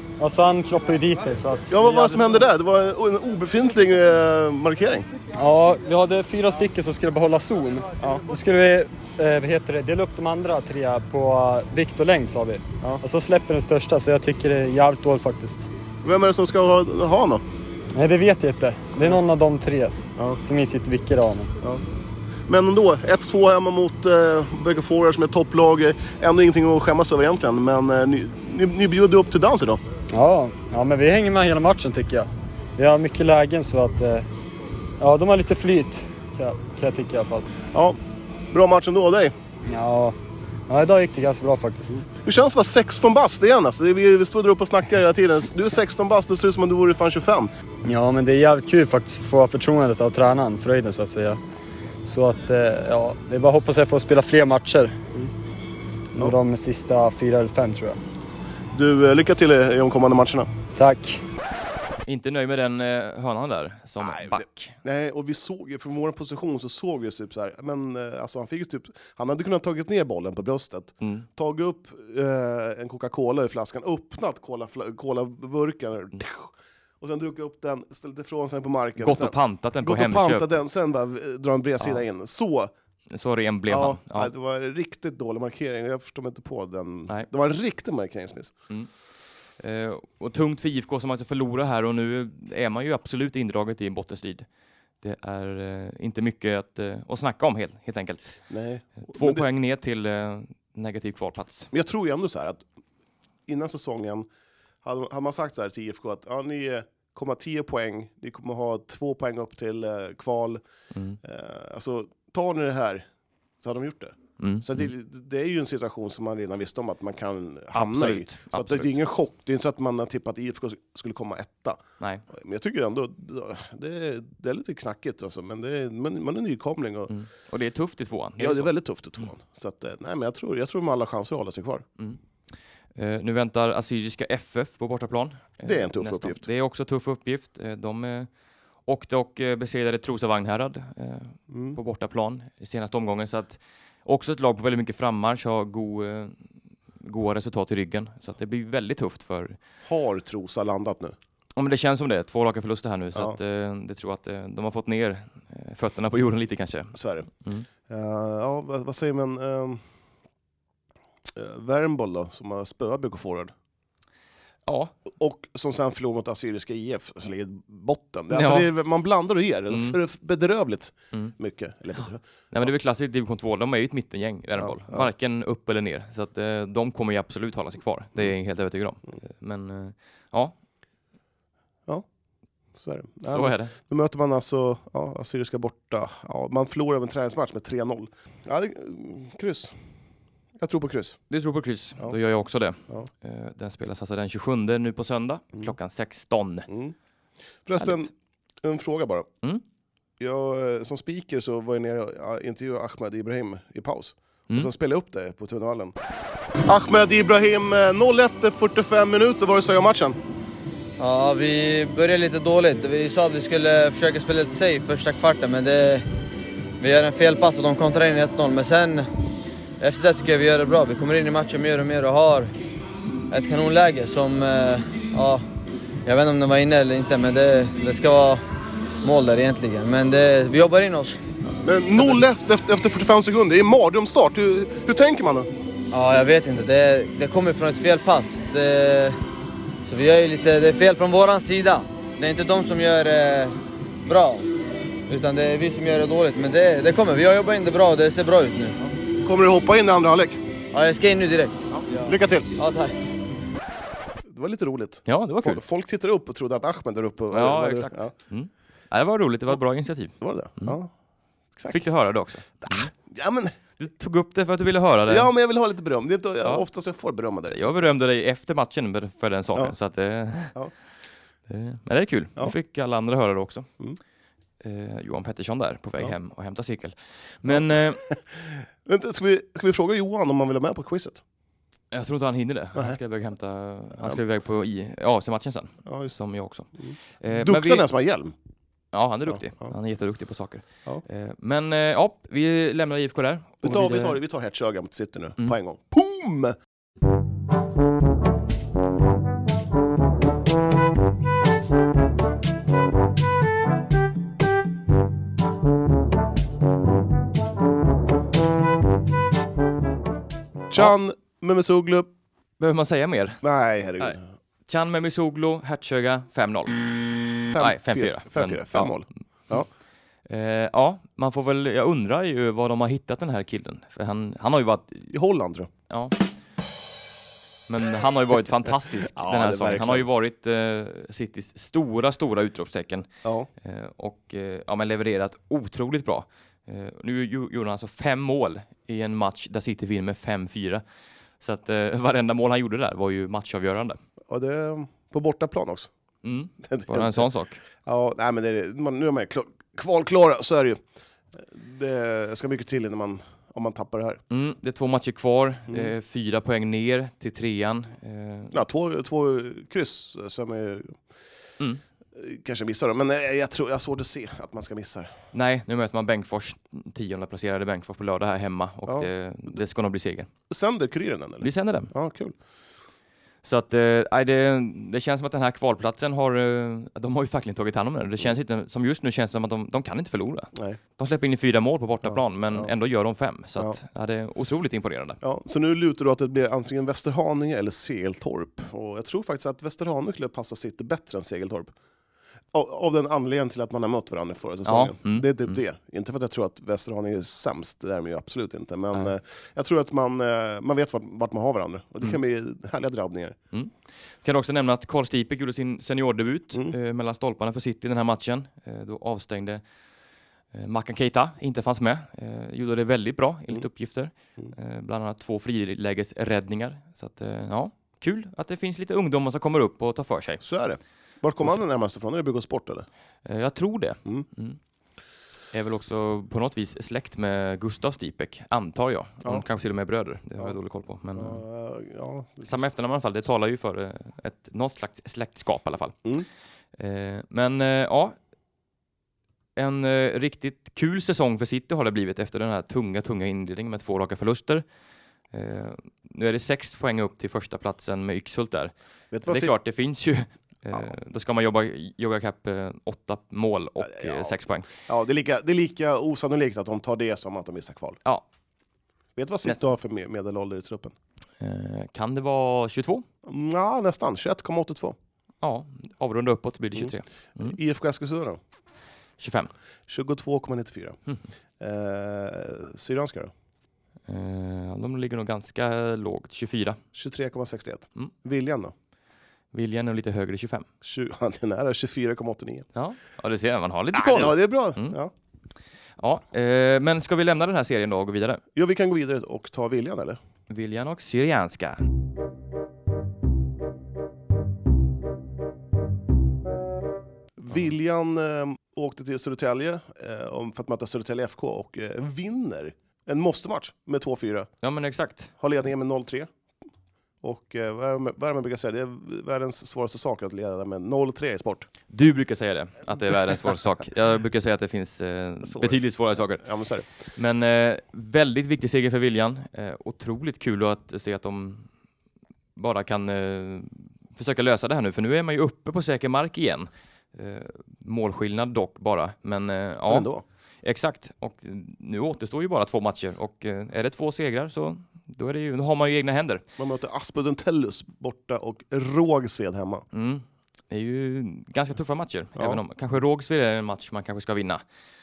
alltså han kloppar ju dit det. Så att Ja, vad var det som hände där? Det var en obefintlig eh, markering. Ja, vi hade fyra stycken som skulle behålla zon. Ja. Då skulle vi, eh, vad heter det, dela upp de andra tre på vikt och längd sa vi. Ja. Och så släpper den största, så jag tycker det är jävligt dåligt faktiskt. Vem är det som ska ha, ha nå? Nej, det vet jag inte. Det är någon av de tre Ja. som vi sitter vilka av nu. Men ändå, 1-2 hemma mot eh, BK Forward som är ett topplag. Eh, Ändå ingenting att skämmas över egentligen, men eh, ni, ni, ni bjöd upp till dans idag. Ja, ja, men vi hänger med hela matchen tycker jag. Vi har mycket lägen så att... eh, Ja, de har lite flyt kan jag, kan jag tycka i alla fall. Ja, bra match ändå av dig. Ja, ja, idag gick det ganska bra faktiskt. Hur känns det att vara 16 bast igen? Alltså, Det- vi, vi stod där uppe och snackade hela tiden. Du är 16 bast, det ser ut som om du vore fan 25. Ja, men det är jävligt kul faktiskt att få förtroendet av tränaren, Fröjden så att säga. Så att, eh, ja, det är bara att hoppas jag får spela fler matcher. Ja. Mm. De sista fyra eller fem tror jag. Du, eh, lycka till i i de kommande matcherna. Tack! Inte nöjd med den eh, hörnan där som Nej, det- back. Nej, och vi såg ju från vår position så såg vi typ så här, men eh, alltså han fick ju typ, han hade kunnat tagit ner bollen på bröstet, Mm. tagit upp eh, en Coca-Cola i flaskan, öppnat cola- fla- Cola-burken och sen druckit upp den, ställt ifrån sig på marken. Mm. Gått sen, och pantat den på gått och Hemköp. pantat den, sen bara eh, dra en bredsida in. Så! Så ren blev Ja, han. nej, Ja. Det var en riktigt dålig markering, jag förstår mig inte på den. Nej. Det var en riktig markeringsmiss. Eh, och tungt för IFK som alltså förlorar här och nu är man ju absolut indraget i en bottenstrid. Det är eh, inte mycket att, eh, att snacka om helt, helt enkelt. Nej. Två Men det- poäng ner till eh, negativ kvalplats. Men jag tror ju ändå så här att innan säsongen hade, hade man sagt så här till IFK att ja, ni kommer ha 10 poäng, ni kommer ha två poäng upp till eh, kval. Mm. Eh, alltså, tar ni det här så hade de gjort det. Mm. Så det, det är ju en situation som man redan visste om att man kan hamna i. Absolut. Så att det absolut. är ingen chock, det är inte så att man har tippat IFK skulle komma etta. Nej. Men jag tycker ändå, det är, det är lite knackigt alltså, men det är, man, man är nykomling och Mm. Och det Mm. är tufft i tvåan. ja, det är så. väldigt tufft i tvåan. Så att, eh, nej, men jag tror, jag tror de har alla chanser att hålla sig kvar. Eh, nu väntar Assyriska FF på bortaplan. Eh, Det är en tuff uppgift. Det är också en tuff uppgift. Eh, de eh, åkte och eh, besegrade Trosa Vagnhärad eh, Mm. på bortaplan i senaste omgången. Så att också ett lag på väldigt mycket frammarsch har god, eh, goda resultat i ryggen. Så att det blir väldigt tufft för... Har Trosa landat nu? Ja, men det känns som det. Två raka förluster här nu. Så Ja. att, eh, det tror jag att eh, de har fått ner eh, fötterna på jorden lite kanske. Så är det. Mm. Eh, ja, vad, vad säger man? Uh, Värmboll då, som har spöat BK Forward. Ja, Och som sen förlorade mot Assyriska IF, som ligger i botten. Det, alltså, Ja. det är, man blandar och ger, Mm. för bedrövligt Mm. mycket. Eller, bedrö- Nej, men det är väl klassiskt i division 2. De är ju ett mittengäng, Värmboll. Ja, ja. Varken upp eller ner. Så att, eh, de kommer ju absolut hålla sig kvar. Det är jag helt övertygad om. Mm. Men eh, ja, så är det. Ja, så är det. Då möter man alltså ja, Assyriska borta. Ja, man förlorar en träningsmatch med 3-0. Ja, det, mm, kryss. Jag tror på kryss. Du tror på kryss, Ja. då gör jag också det. Ja. Eh, Den spelas alltså den 27 nu på söndag Mm. klockan 16. Mm. Förresten, Härligt. en fråga bara. Mm. Jag, eh, som speaker så var jag nere och ja, intervjuade Ahmed Ibrahim i paus. Mm. Och sen spelade jag upp det på Tunavallen. Ahmed Ibrahim, eh, 0 efter 45 minuter. Vad du säger om matchen? Ja, vi började lite dåligt. Vi sa att vi skulle försöka spela lite safe första kvarten, men det, vi gör en felpass och de kontrar in 1-0. Men sen, efter det tycker jag vi gör det bra. Vi kommer in i matchen mer och mer och har ett kanonläge som, eh, ja, jag vet inte om den var inne eller inte, men det, det ska vara mål där egentligen. Men det, vi jobbar in oss. Men 0-1 efter, efter 45 sekunder, det är en mardrömsstart. Hur, hur tänker man då? Ja, jag vet inte. Det, det kommer från ett fel pass. Det, så vi gör ju lite, det är fel från våran sida. Det är inte de som gör eh, bra. Utan det är vi som gör det dåligt. Men det, det kommer. Vi har jobbat in det bra och det ser bra ut nu. Kommer du hoppa in i andra halvlek? Ja, jag ska in nu direkt. Lycka till! Ja, tack. Det var lite roligt. Ja, det var kul. Folk, folk tittade upp och trodde att Ahmed där uppe. eller Ja, vad det- exakt. Ja, Mm. Ja, det var roligt, det var ett bra initiativ. det var det ja. Exakt. Fick du höra det också? Ja, men, Du tog upp det för att du ville höra det. ja, men jag vill ha lite beröm. Det är inte Ja. oftast jag får beröm av dig. Jag berömde dig efter matchen för den saken, Ja. så att det... Ja. det men det är kul. Ja. Då fick alla andra höra det också. Mm. Eh, Johan Pettersson där, på väg Ja. hem och hämta cykel. Men eh, Vänta, ska, vi, ska vi fråga Johan om han vill vara med på quizet? jag tror inte han hinner det. Han Nej. ska iväg, hämta, han ska iväg på i- AC-matchen sen, Ja, just. som jag också. Mm. Eh, men Duktig vi- den som har hjälm. Ja, han är Ja, duktig. ja. Han är jätteduktig på saker. Ja. Eh, Men eh, ja, vi lämnar IFK där. Vi Och tar, vi vidare- tar, vi tar Hertsöga mot City nu, Mm. på en gång. POOM! Chan, Mehmetoglu. Behöver man säga mer? Nej, herregud. Nej. Chan Memisoglu, Hertsöga, 5-0. Fem- Nej, fem- fyra- fyra. Fem, Men- fyra, fem ja. mål. Eh, ja, man får väl, jag undrar ju var de har hittat den här killen. För han, han har ju varit, I Holland tror jag. ja. Men han har ju varit fantastisk Ja, den här det säsongen. Han verkligen. har ju varit eh, Citys stora, stora utropstecken. Ja. Eh, och eh, ja, men levererat otroligt bra. Eh, nu gjo- gjorde han alltså fem mål i en match där City vinner med 5-4. Så att eh, varenda mål han gjorde där var ju matchavgörande. Och det, på bortaplan också. Mm, Det- det- bara en sån sak. Ja, nej, men det är, man, nu är man ju klar- kvalklara, så är det ju. Det ska mycket till innan man, om man tappar det här. Mm, det är två matcher kvar, Mm. eh, fyra poäng ner till trean. Eh, Ja, två, två kryss som är, Mm. kanske missar det, men jag, jag, tror, jag har svårt att se att man ska missa det. Nej, nu möter man Bengtsfors, tionde placerade Bengtsfors på lördag här hemma och Ja. det, det ska nog bli seger. Sänder Kuriren den eller? Vi sänder den. Ja, kul. Så att, eh, nej, det, det känns som att den här kvalplatsen har, eh, de har ju verkligen tagit hand om den. Det känns inte, som just nu känns det som att de, de kan inte förlora. Nej. De släpper in fyra mål på bortaplan men ja. ändå gör de fem. Så att, ja. det är otroligt imponerande. Ja, så nu lutar du att det blir antingen Västerhaninge eller Segeltorp. Och jag tror faktiskt att Västerhaninge skulle passa City bättre än Segeltorp. Av, av den anledningen till att man har mött varandra förra säsongen. mm, Det är typ mm. det. Inte för att jag tror att Västerhaninge är sämst, det är de ju absolut inte. Men Nej. Mm. eh, jag tror att man, eh, man vet vart, vart man har varandra. Och det kan bli härliga drabbningar. Kan också nämna att Karl Stipek gjorde sin seniordebut Mm. eh, mellan stolparna för City den här matchen. Eh, då avstängde eh, Makan Keita, inte fanns med. Eh, gjorde det väldigt bra enligt Mm. uppgifter. Mm. Eh, bland annat två frilägesräddningar. Så att, eh, ja, kul att det finns lite ungdomar som kommer upp och tar för sig. Så är det. Vart kom han den närmaste ifrån? Är det Bygg Sport eller? Eh, jag tror det. Mm. Mm. Är väl också på något vis släkt med Gustav Stipek, antar jag. De Ja. kanske till och med är bröder, det har Ja. jag dålig koll på. Men, eh, Ja, ja. Samma efternamn i alla fall, det talar ju för eh, ett, något slags släktskap i alla fall. Mm. Eh, men eh, ja, en eh, riktigt kul säsong för City har det blivit efter den här tunga, tunga inledningen med två raka förluster. Eh, nu är det sex poäng upp till första platsen med Yxhult där. Vet du Det är vad City- klart, det finns ju. Eh, Ja. Då ska man jobba, jobba kapp eh, åtta mål och Ja. eh, sex poäng. Ja, det är, lika, det är lika osannolikt att de tar det som att de missar kval. Ja. Vet du vad City Nästan. har för me- medelålder i truppen? Eh, kan det vara 22? Ja, nästan. 21,82. Ja, avrunda uppåt blir det 23. Mm. IFK Eskilstuna då? 25. 22,94. Mhm. Eh, Syrianska då? Eh, de ligger nog ganska lågt, 24. 23,61. Mm. Viljan då? Viljan är lite högre, 25. 20, ja, det är nära 24,89. Ja, ja du ser, man har lite Ah, koll. Ja, det är bra. Mm. Ja. Ja, eh, men ska vi lämna den här serien då och gå vidare? Jo, vi kan gå vidare och ta Viljan eller? Viljan och Syrianska. Viljan eh, åkte till Södertälje eh, om- för att möta Södertälje FK och eh, vinner en måste-match med 2-4. Ja, men exakt. Har ledningen med 0-3. Och eh, vad är det man- vad är det man brukar säga, det är världens svåraste sak att leda med 0-3 i sport. Du brukar säga det, att det är världens svåraste sak. Jag brukar säga att det finns eh, Svårt. betydligt svårare saker. Ja, men så är det. Men eh, väldigt viktig seger för Viljan. Eh, otroligt kul att se att de bara kan eh, försöka lösa det här nu, för nu är man ju uppe på säker mark igen. Eh, målskillnad dock bara, men eh, Men ja, ändå. exakt. Och eh, nu återstår ju bara två matcher och eh, är det två segrar så då, är det ju, då har man ju egna händer. Man möter Aspudden Tellus borta och Rågsved hemma. Mm. Det är ju ganska tuffa matcher, Ja. även om kanske Rågsved är en match man kanske ska vinna.